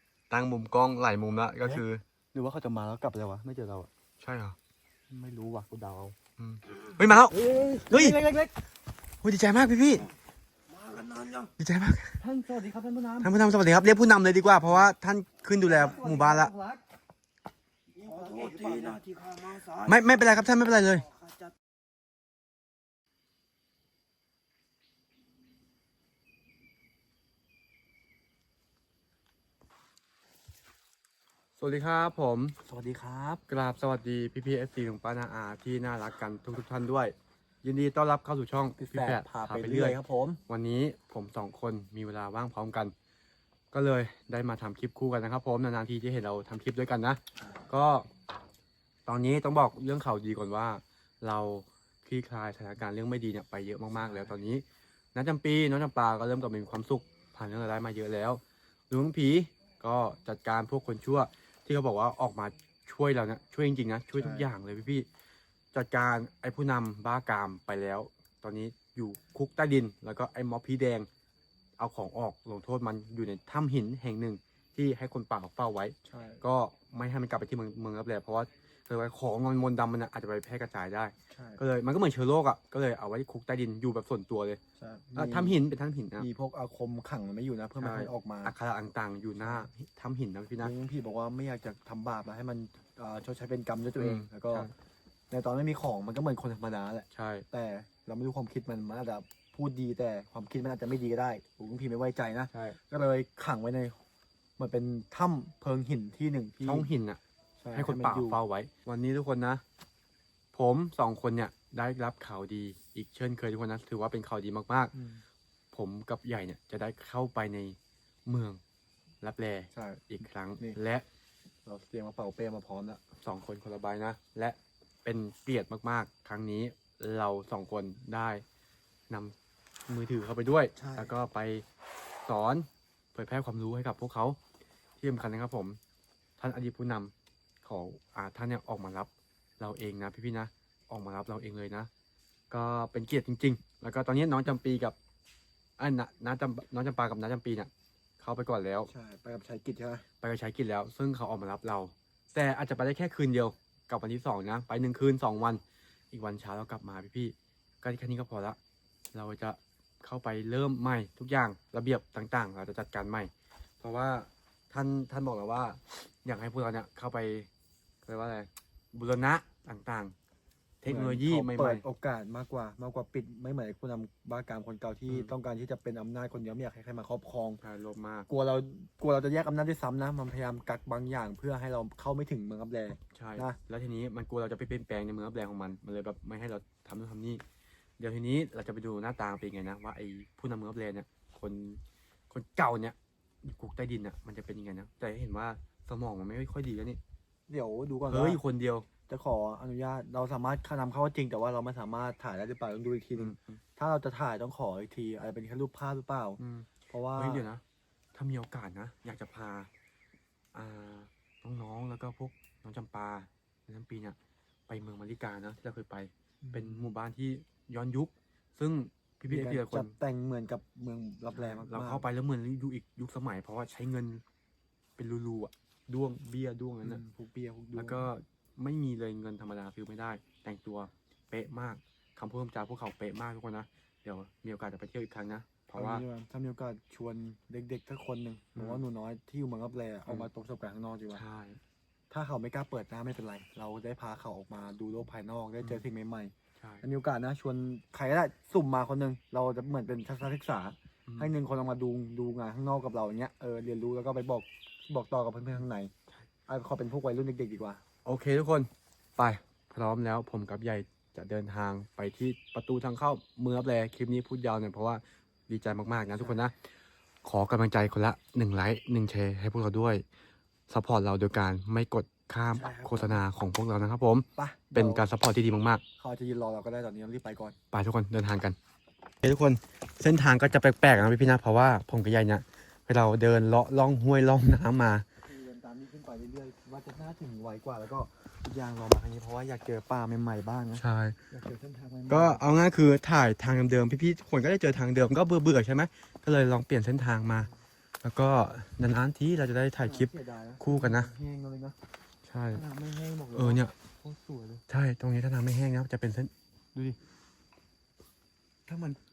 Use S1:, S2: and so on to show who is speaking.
S1: ตั้งมุมกล้องหลายมุมแล้วก็คือ
S2: หรือว่าเขาจะมาแล้วกลับเลยวะไม่เจอเราอะ
S1: ใช่เหรอ
S2: ไม่รู้ว่ะกูเดาเอา
S1: อืมเฮ้ยมาแล้ว
S2: เฮ้ย
S1: เฮ้ย
S2: เล็กเล็กเล็ก
S1: โอ้ยดีใจมากพี่พี่
S3: มากันนานยัง
S1: ดีใจมาก
S2: ท่านสวัสดีครับท่านผู้นำ
S1: ท่านผู้นำสวัสดีครับเรียกผู้นำเลยดีกว่าเพราะว่าท่านขึ้นดูแลหมู่บ้านละ
S3: ขอโทษทีนะที่ข้ามาสาย
S1: ไม่ไม่เป็นไรครับท่านไม่เป็นไรเลย
S3: ข้าจะ
S1: สวัสดีครับผม
S2: สวัสดีครับ
S1: กราบสวัสดีพี่พีเอฟซีของป้านาอาที่น่ารักกันทุกทุกๆท่านด้วย ยินดีต้อนรับเข้าสู่ช่อง
S2: พี่
S1: พี่
S2: แฝ
S1: แฝ
S2: ด
S1: ด
S2: พาไปเรื่อยครับผม
S1: วันนี้ผมสองคนมีเวลาว่างพร้อมกัน ก็เลยได้มาทำคลิปคู่กันนะครับผมนานๆทีจะเห็นเราทำคลิปด้วยกันนะ ก็ตอนนี้ต้องบอกเรื่องข่าวดีก่อนว่า เราคลี่คลายสถานการณ์เรื่องไม่ดีเนี่ยไปเยอะมากๆแล้วตอนนี้น้าจำปีน้องจำปาก็เริ่มกลับมามีความสุขผ่านเรื่องรายได้มาเยอะแล้วลุงผีก็จัดการพวกคนชั่ว ที่เขาบอกว่าออกมาช่วยเราเนี่ยช่วยจริงๆนะช่วยทุกอย่างเลยพี่ๆจัดการไอ้ผู้นำบ้ากามไปแล้ว ตอนนี้อยู่คุกใต้ดิน แล้วก็ไอ้ม็อบพี่แดง เอาของออกลงโทษมันอยู่ในถ้ำหินแห่งหนึ่งที่ให้คนป่าเขาเฝ้าไว้
S2: ใช่
S1: ก็ไม่ให้มันกลับไปที่เมืองเมืองรับแลเพราะว่า เคยไว้ของงอนมนต์ดำมันน่ะอาจจะไปแพร่กระจายได้
S2: ใช่
S1: ก็เลยมันก็เหมือนเชื้อโรคอะก็เลยเอาไว้คุกใต้ดินอยู่แบบส่วนตัวเลย
S2: ใช่
S1: อะถ้ำหินเป็นถ้ำหินนะ
S2: มีพวกอาคมขังมันไม่อยู่นะ เพื่อไม่ให้ออกมา
S1: อักขระต่างๆอยู่หน้าถ้ำหินนะพี่นะ
S2: ลุงพี่บอกว่าไม่อยากจะทำบาปแล้วให้มันเอ่อชดใช้เป็นกรรมด้วยตัวเอง
S1: อืม
S2: แล้วก็
S1: ใช่
S2: ในตอนไม่มีของมันก็เหมือนคนธรรมดาแหละ
S1: ใช่
S2: แต่เราไม่รู้ความคิดมันมันอาจจะพูดดีแต่ความคิดมันอาจจะไม่ดีก็ได้ลุงพี่ไม่ไว้ใจนะ
S1: ใช่
S2: ก็เลยขังไว้ใน มันเป็นถ้ำเพิงหินที่หนึ่งที่
S1: ช่องหินอะ
S2: ช่
S1: ให้คน
S2: มั
S1: ป่า
S2: อยู่
S1: เฝ้าไว้ วันนี้ทุกคนนะ ผมสองคนเนี่ยได้รับข่าวดีอีกเช่นเคยทุกคนนะถือว่าเป็นข่าวดีมาก
S2: อืม
S1: ๆ ผมกับใหญ่เนี่ยจะได้เข้าไปในเมืองรับแล
S2: ใช่
S1: อีกครั้ง
S2: นี่
S1: และ
S2: เราเตรียมกระเป๋าเป้มาพร้อมแล้ว
S1: สองคนคนละใบนะ และเป็นเกียรติมากๆ ครั้งนี้เราสองคนได้นำมือถือเข้าไปด้วย
S2: ใช่
S1: แล้วก็ไปสอนเผยแพร่ความรู้ให้กับพวกเขาที่สำคัญนะครับผม ท่านอดีตผู้นำ ของอาท่านเนี่ยออกมารับเราเองนะพี่ๆนะออกมารับเราเองเลยนะ ก็เป็นเกียรติจริง ๆ แล้วก็ตอนนี้น้องจำปีกับอันนะน้าจำน้องจำปากับน้าจำปีเนี่ยเข้าไปก่อนแล้ว
S2: ใช่ไปกับชายกิจใช่ไหม
S1: ไปกับชายกิจแล้ว ซึ่งเขาออกมารับเรา แต่อาจจะไปได้แค่คืนเดียวกับวันที่สองนะ ไปหนึ่งคืนสองวัน อีกวันเช้าเรากลับมาพี่ๆก็แค่นี้ก็พอละ เราจะเข้าไปเริ่มใหม่ทุกอย่างระเบียบต่างๆ เราจะจัดการใหม่ เพราะว่าท่านท่านบอกแล้วว่า อยากให้พวกเราเนี่ยเข้าไปเรียกว่าอะไรบูรณะต่างๆ เทคโนโลยีให
S2: เขา
S1: ม่
S2: เปิดโอกาสมากกว่ามากกว่าปิดไม่เหมือนผู้นำบ้ากามคนเก่าที่
S1: อืม
S2: ต้องการที่จะเป็นอำนาจคนเดียวไม่อยากให้ใครมาครอบครอง
S1: ๆพาโลภมาก
S2: กลัวเรากลัวเราจะแยกอำนาจด้วยซ้ำนะ มันพยายามกักบางอย่างเพื่อให้เราเข้าไม่ถึงเมืองรับแล
S1: ใช่
S2: นะ
S1: แล้วทีนี้มันกลัวเราจะไปเปลี่ยนแปลงในเมืองรับแรงของมัน มันเลยแบบไม่ให้เราทำนู่นทำนี่ เดี๋ยวทีนี้เราจะไปดูหน้าตาเป็นยังไงนะว่าไอ้ผู้นำเมืองรับแรงเนี่ย คนคนเก่าเนี่ยอยู่คุกใต้ดินอะมันจะเป็นยังไงนะ แต่เห็นว่าสมองมันไม่ค่อยดีแล้วนี่
S2: เดี๋ยวดูก่อน
S1: เฮ้ย
S2: ว่า
S1: คนเดียว
S2: จะขออนุญาตเราสามารถนำเข้าว่าจริง แต่ว่าเราไม่สามารถถ่ายได้หรือเปล่าต้องดูอีกทีห
S1: อื
S2: นึง
S1: มอืม
S2: ถ้าเราจะถ่ายต้องขออีกทีอาจจะเป็นแค่รูปภาพหรือเปล่า
S1: อืม
S2: เพราะว่า
S1: เฮ้ยเดี๋ยวนะ ถ้ามีโอกาสนะ อยากจะพา อ่า น้องๆ แล้วก็พวกน้องจำปาน้ำปีเนี่ย ไปเมืองมาริกานะที่เราเคยไป เป็นหมู่บ้านที่ย้อนยุค ซึ่งพี่
S2: มี
S1: พี่
S2: การ
S1: เดียคน
S2: จัดแต่งเหมือนกับเมืองรับแลมากๆ
S1: เราเข้าไปแล้วเหมือนอยู่อีกยุคสมัย เพราะว่าใช้เงินเป็นรูๆอะ ด้วงเบี้ยด้วง
S2: อื
S1: นั้น
S2: ม
S1: นะ
S2: พวกเบียร์พวกดู
S1: แล้วก็ไม่มีเลยเงินธรรมดาซื้อไม่ได้ แต่งตัวเป๊ะมากคำพูดคำจาพวกเขาเป๊ะมากทุกคนนะเดี๋ยวมีโอกาสจะไปเที่ยวอีกครั้งนะเพราะว่า
S2: องี้ดีกถ้ามีโอกาสชวนเด็กๆสักคนหนึ่ง
S1: อืม
S2: บอกว่าหนูน้อยที่อยู่เมืองรับแลเอา
S1: อืม
S2: มาตกประสบการณ์ข้างนอกดีกว่า
S1: ใช่
S2: ถ้าเขาไม่กล้าเปิดหน้าไม่เป็นไร เราได้พาเขาออกมาดูโลกภายนอกได้เจอ
S1: อืม
S2: สิ่งใหม่
S1: ใช่
S2: ๆถ้ามีโอกาสนะชวนใครก็ได้สุ่มมาคนหนึ่งเราจะเหมือนเป็นทัศนศึกษา
S1: อืม
S2: ให้หนึ่งคนออกมาดูดูงานข้างนอกกับเราอย่างเงี้ยเออเรียนรู้แล้วก็ไปบอก บอกต่อกับเพื่อนๆข้างในเอาขอเป็นพวกวัยรุ่นเด็กๆดีกว่า
S1: โอเคทุกคนไปพร้อมแล้วผมกับใหญ่จะเดินทางไปที่ประตูทางเข้าเมืองรับแลคลิปนี้พูดยาวหน่อยเพราะว่าดีใจมากๆนะทุกคนนะ ขอกำลังใจคนละหนึ่งไลค์หนึ่งแชร์ให้พวกเราด้วยซัพพอร์ตเราโดยการไม่กดข้าม
S2: ใช่ครับ
S1: โฆษณาของพวกเรานะครับผม
S2: ไป
S1: เป็นการซัพพอร์ตที่ดีมากๆ
S2: เขาอาจจะยืนรอเราก็ได้ตอนนี้เรารีบไปก่อน
S1: ไปทุกคนเดินทางกันเฮ้ยทุกคนเส้นทางก็จะแปลกๆนะพี่พี่ๆนะเพราะว่าผมกับยายเนี่ย เราเดินเลาะล่องห้วยล่องน้ำมา
S2: เดินตามนี้ขึ้นไปเรื่อยๆว่าจะน่าถึงไวกว่าแล้วก็อีกอย่างเรามาครั้งนี้เพราะว่าอยากเจอป่าใหม่ๆบ้างนะ
S1: ใช่
S2: อยากเจอเส้นทางใหม่ๆ
S1: ก็เอาง่ายคือถ่ายทางเดิมๆพี่ๆทุกคนก็ได้เจอทางเดิมก็เบื่อเบื่อๆใช่ไหมก็เลยลองเปลี่ยนเส้นทางมา แล้วก็นานๆที่เราจะได้ถ่ายคลิป
S2: เสียดายนะ
S1: คู่กันนะ
S2: แห้งเลยนะ
S1: ใช่
S2: น้ำไม่แห้งบอกเลย
S1: เออเนี่ย
S2: โคตรสวยเลย
S1: ใช่ตรงนี้ถ้าน้ำไม่แห้งนะจะเป็นเส้น
S2: ดูดิถ้ามัน